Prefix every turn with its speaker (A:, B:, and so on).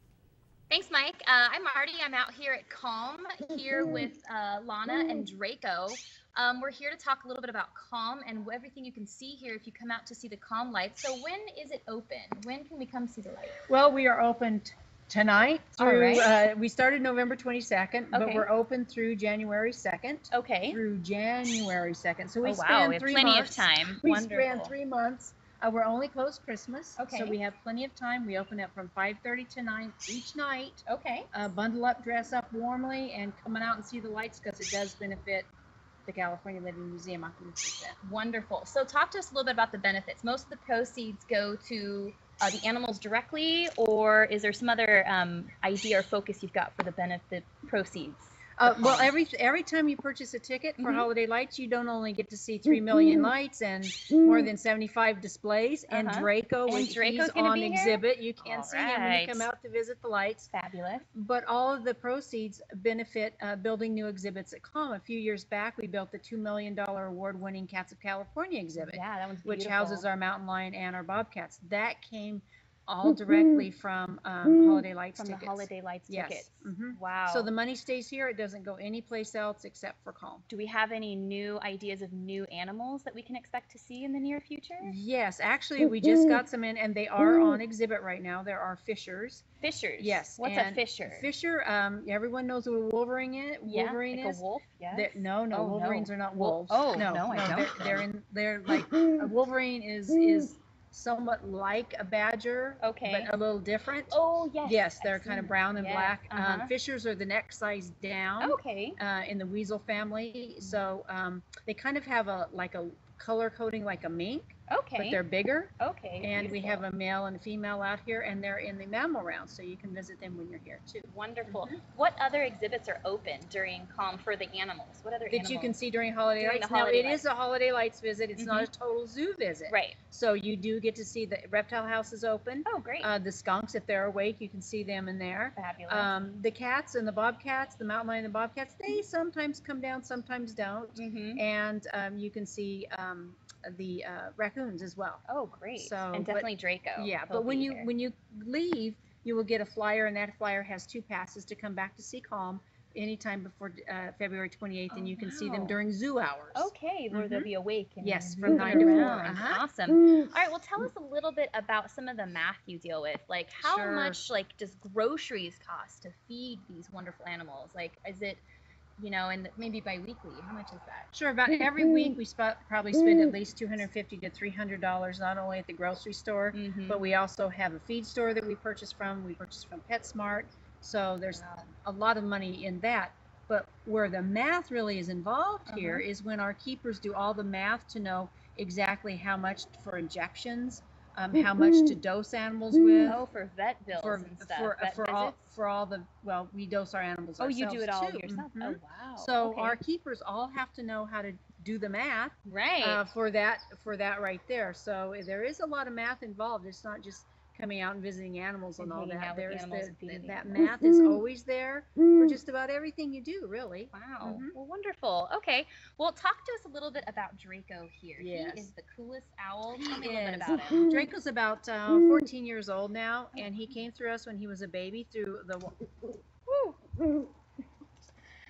A: Thanks, Mike. Uh, I'm Marti. I'm out here at CALM here with uh, Lana and Draco. Um, we're here to talk a little bit about CALM and everything you can see here if you come out to see the CALM lights. So when is it open? When can we come see the lights?
B: Well, we are open t- tonight
A: All
B: through.
A: right.
B: Uh, we started November 22nd, but
A: Okay.
B: we're open through January 2nd.
A: Okay.
B: Through January 2nd. So we
A: Oh, wow. We have
B: three
A: plenty
B: months.
A: of time.
B: We
A: Wonderful.
B: span three months. Uh, we're only closed Christmas.
A: Okay.
B: So we have plenty of time. We open up from 5:30 to 9 each night.
A: Okay.
B: Uh, bundle up, dress up warmly, and coming out and see the lights because it does benefit the California Living Museum 100%.
A: Wonderful. So talk to us a little bit about the benefits. Most of the proceeds go to uh, the animals directly, or is there some other um, idea or focus you've got for the benefit proceeds?
B: Uh, well, every every time you purchase a ticket for
A: Mhm.
B: Holiday Lights, you don't only get to see three million lights and more than seventy-five displays. And
A: Uh-huh.
B: Draco,
A: And
B: which
A: Draco's
B: he's on exhibit, you can
A: All
B: see him when you come out to visit the lights.
A: Fabulous.
B: But all of the proceeds benefit uh, building new exhibits at CALM. A few years back, we built the two million dollar award-winning Cats of California exhibit,
A: Yeah, that one's
B: which houses our mountain lion and our bobcats. That came all directly from um, Holiday Lights
A: from
B: tickets.
A: the holiday lights
B: Yes.
A: tickets.
B: Mhm.
A: Wow.
B: So the money stays here. It doesn't go anyplace else except for CALM.
A: do we have any new ideas of new animals that we can expect to see in the near future?
B: Yes, actually, we just got some in, and they are on exhibit right now. There are fishers.
A: Fishers.
B: Yes.
A: What's a fisher?
B: Fisher. Um, everyone knows what a wolverine is.
A: yeah,
B: Wolverine
A: like
B: is.
A: a wolf. Yes.
B: They're- no, no,
A: Oh, no.
B: Wolverines are not wolves.
A: oh,
B: no,
A: no, I
B: They're,
A: don't
B: they're
A: then.
B: in. They're like a Wolverine is is somewhat like a badger,
A: Okay.
B: but a little different.
A: Oh yes.
B: yes,
A: I've
B: they're kind of brown and
A: Yes,
B: black.
A: uh-huh.
B: Um, fishers are the next size down.
A: Okay.
B: uh, in the weasel family. So um, they kind of have a like a color coding like a mink,
A: Okay.
B: but they're bigger.
A: okay.
B: And we have a male and a female out here, and they're in the mammal round, so you can visit them when you're here too.
A: wonderful. What other exhibits are open during CALM for the animals? What other
B: That
A: animals?
B: you can see during holiday
A: During
B: lights. now
A: holiday
B: it is a holiday lights visit. It's not a total zoo visit.
A: Right.
B: So you do get to see the reptile house is open.
A: Oh, great.
B: Uh, the skunks, if they're awake, you can see them in there.
A: Fabulous.
B: Um, the cats and the bobcats, the mountain lion and the bobcats, they sometimes come down, sometimes don't.
A: mm-hmm.
B: And um, you can see um, the uh, raccoons as well.
A: Oh, great.
B: So,
A: and
B: but-
A: definitely Draco.
B: yeah,
A: He'll
B: but when you
A: here.
B: when you leave, you will get a flyer, and that flyer has two passes to come back to see CALM anytime before uh, February 28th, and
A: Oh,
B: you can see them during zoo hours.
A: Okay, where they'll
B: Mhm.
A: be awake and
B: Yes, from nine to four, uh-huh.
A: Awesome. All right, well, tell us a little bit about some of the math you deal with. Like, how
B: Sure.
A: much like does groceries cost to feed these wonderful animals? Like, is it, you know, and maybe biweekly? How much is that?
B: Sure, about every week we sp- probably spend at least 250 to 300 dollars, not only at the grocery store,
A: Mm-hmm.
B: but we also have a feed store that we purchase from. We purchase from PetSmart, So there's a lot of money in that. But where the math really is involved here
A: Uh-huh.
B: is when our keepers do all the math to know exactly how much for injections, um, how much to dose animals with.
A: Oh, for vet bills
B: for
A: and stuff.
B: for, for all for all the well, we dose our animals.
A: Oh, you do it all
B: too.
A: yourself.
B: Mhm.
A: Oh, wow.
B: So
A: okay.
B: our keepers all have to know how to do the math
A: right.
B: uh, for that for that right there. So there is a lot of math involved. It's not just coming out and visiting animals and,
A: And
B: all that. There's the, the-
A: the
B: that math is mm-hmm. always there for mm. just about everything you do, really.
A: Wow.
B: Mhm.
A: Well, wonderful. Okay. Well, talk to us a little bit about Draco here.
B: Yes.
A: He is the coolest owl.
B: He
A: Tell me a little bit
B: is.
A: about him.
B: Draco's about uh, mm-hmm. 14 years old now, and he mm-hmm. came through us when he was a baby through the. wa-